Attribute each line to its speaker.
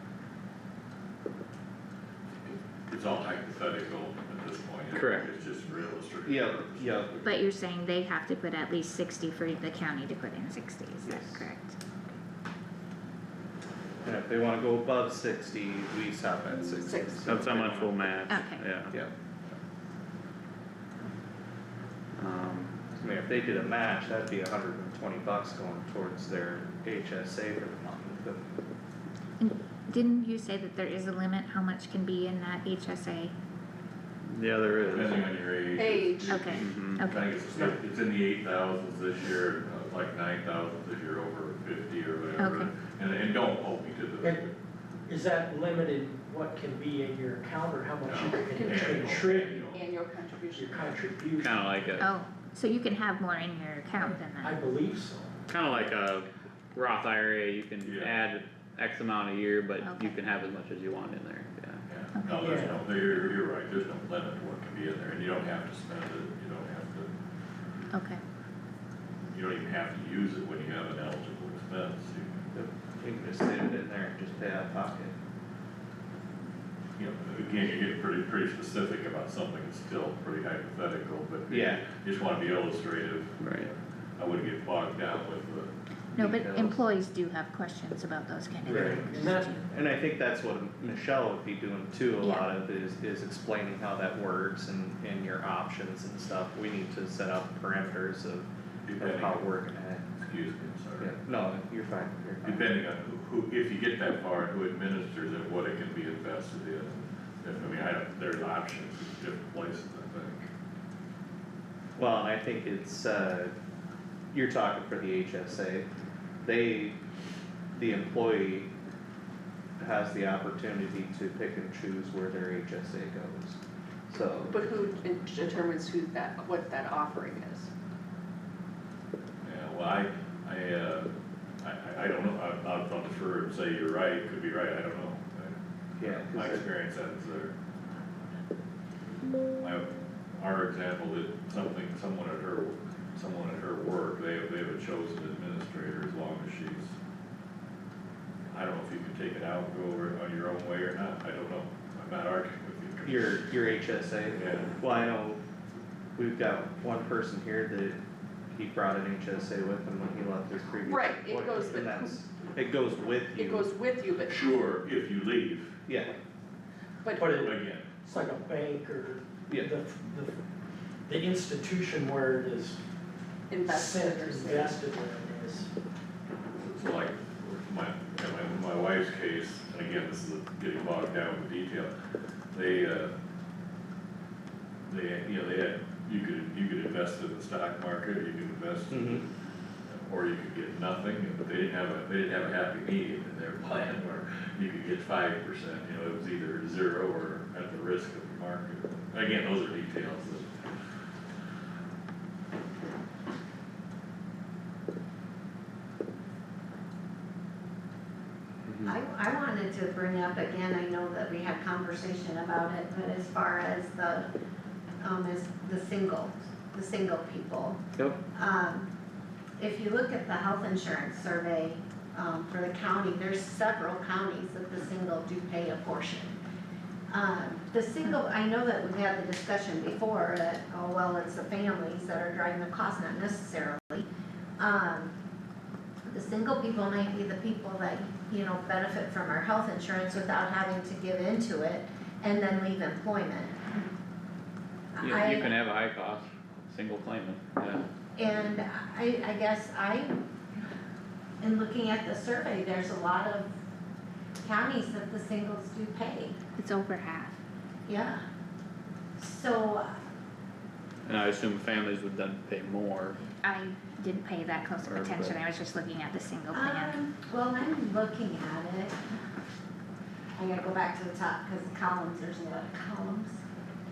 Speaker 1: It's all hypothetical at this point. It-
Speaker 2: Correct.
Speaker 1: It's just real estate.
Speaker 3: Yeah, yeah.
Speaker 4: But you're saying they have to put at least sixty for the county to put in sixty, is that
Speaker 3: Yes.
Speaker 4: correct?
Speaker 3: And if they wanna go above sixty, we stop at sixty.
Speaker 5: Sixty.
Speaker 2: That's how much we'll match,
Speaker 4: Okay.
Speaker 2: yeah.
Speaker 3: Yeah,
Speaker 4: Oh.
Speaker 2: Um,
Speaker 3: I mean, if they did a match, that'd be hundred and twenty bucks going towards their HSA for the month, but
Speaker 4: Didn't you say that there is a limit how much can be in that HSA?
Speaker 2: yeah, there is.
Speaker 1: Depending on your age.
Speaker 5: Age.
Speaker 4: Okay,
Speaker 2: Mhm.
Speaker 1: I
Speaker 4: okay,
Speaker 1: think it's, it's in the eight thousands this year, uh, like nine thousands if you're over fifty or
Speaker 4: Okay.
Speaker 1: whatever. And, and don't hold me to the.
Speaker 6: And- Is that limited what can be in your account or how much you can
Speaker 1: annual-
Speaker 6: contribute
Speaker 1: annual.
Speaker 5: Annual
Speaker 6: your
Speaker 5: contribution.
Speaker 6: contribution?
Speaker 2: Kinda like a,
Speaker 4: oh, so you can have more in your account than
Speaker 6: I
Speaker 4: that,
Speaker 6: believe so.
Speaker 2: kinda like a Roth IRA, you can
Speaker 1: Yeah.
Speaker 2: add X amount a year, but you
Speaker 4: Okay.
Speaker 2: can have as much as you want in there, yeah.
Speaker 1: Yeah, no, there's no, you're, you're right, there's no limit to what can be in there, and you don't have to spend it, you don't have to,
Speaker 4: okay,
Speaker 1: you don't even have to use it when you have an eligible expense. You-
Speaker 3: we can just leave it in there and just pay out of pocket.
Speaker 1: You know, again, you're getting pretty, pretty specific about something that's still pretty hypothetical, but.
Speaker 3: Yeah.
Speaker 1: You just wanna be illustrative,
Speaker 2: Right.
Speaker 1: I wouldn't get bogged down with the,
Speaker 4: no, but
Speaker 3: Details.
Speaker 4: employees do have questions about those kind of
Speaker 3: Right.
Speaker 4: things.
Speaker 6: And that-
Speaker 4: too.
Speaker 3: And I think that's what Michelle would be doing too, a lot of is, is explaining how that works and, and your options and stuff, we need to set up parameters of, of
Speaker 1: depending
Speaker 3: how
Speaker 1: on,
Speaker 3: we're gonna,
Speaker 1: excuse me, I'm sorry.
Speaker 3: yeah, no, you're fine, you're fine.
Speaker 1: Depending on who, who- if you get that far, who administers it, what it can be invested in. If- I mean, I don't, there's options in different places, I think.
Speaker 3: Well, and I think it's, uh, you're talking for the HSA, they, the employee has the opportunity to pick and choose where their HSA goes, so.
Speaker 5: But who determines who that, what that offering is?
Speaker 1: Yeah, well, I, I, uh, I- I, I don't know, I, I'll I'll defer and say you're right, could be right, I don't know.
Speaker 3: Yeah, 'cause
Speaker 1: I- My
Speaker 3: it-
Speaker 1: experience ends there. I, our example, that something, someone at her, someone at her work, they have, they have a chosen administrator as long as she's. I don't know if you can take it out, go over it on your own way or not, I don't know, I'm not arguing with you.
Speaker 3: your, your HSA.
Speaker 1: Yeah.
Speaker 3: Well, I know, we've got one person here that he brought an HSA with him when he left his previous.
Speaker 5: Right, it
Speaker 3: employer,
Speaker 5: goes with
Speaker 3: And
Speaker 5: who-
Speaker 3: that's, it goes with you.
Speaker 5: It goes with you, but,
Speaker 1: Sure, if you leave,
Speaker 3: Yeah,
Speaker 6: But
Speaker 5: but,
Speaker 6: it-
Speaker 1: again,
Speaker 6: it's like a bank or the,
Speaker 3: yeah,
Speaker 6: the, the institution where it is
Speaker 5: invested
Speaker 6: sent,
Speaker 5: or saved.
Speaker 6: invested where it is.
Speaker 1: So like, my, in my, in my wife's case, and again, this is getting bogged down with detail, they, uh, they, you know, they had, you could, you could invest in the stock market, or you could invest,
Speaker 3: mhm,
Speaker 1: or you could get nothing, but they didn't have a, they didn't have a happy medium in their plan where you could get five percent, you know, it was either zero or at the risk of the market. Again, those are details that,
Speaker 7: I, I wanted to bring up again, I know that we had conversation about it, but as far as the, um, as the single, the single people.
Speaker 2: Yep.
Speaker 7: Um, if you look at the health insurance survey, um, for the county, there's several counties that the single do pay a portion. Um, the single, I know that we've had the discussion before that, oh, well, it's the families that are driving the cost, not necessarily. Um, the single people might be the people that, you know, benefit from our health insurance without having to give into it and then leave employment.
Speaker 2: You, you can have a high cost, single claimant, yeah.
Speaker 7: And I, I guess I, in looking at the survey, there's a lot of counties that the singles do pay,
Speaker 4: It's over half,
Speaker 7: yeah. So,
Speaker 2: And I assume families would then pay more,
Speaker 4: I didn't pay that close of
Speaker 2: Or
Speaker 4: attention,
Speaker 2: the-
Speaker 4: I was just looking at the single plan.
Speaker 7: um, well, I'm looking at it. I gotta go back to the top, cause the columns, there's a lot of columns.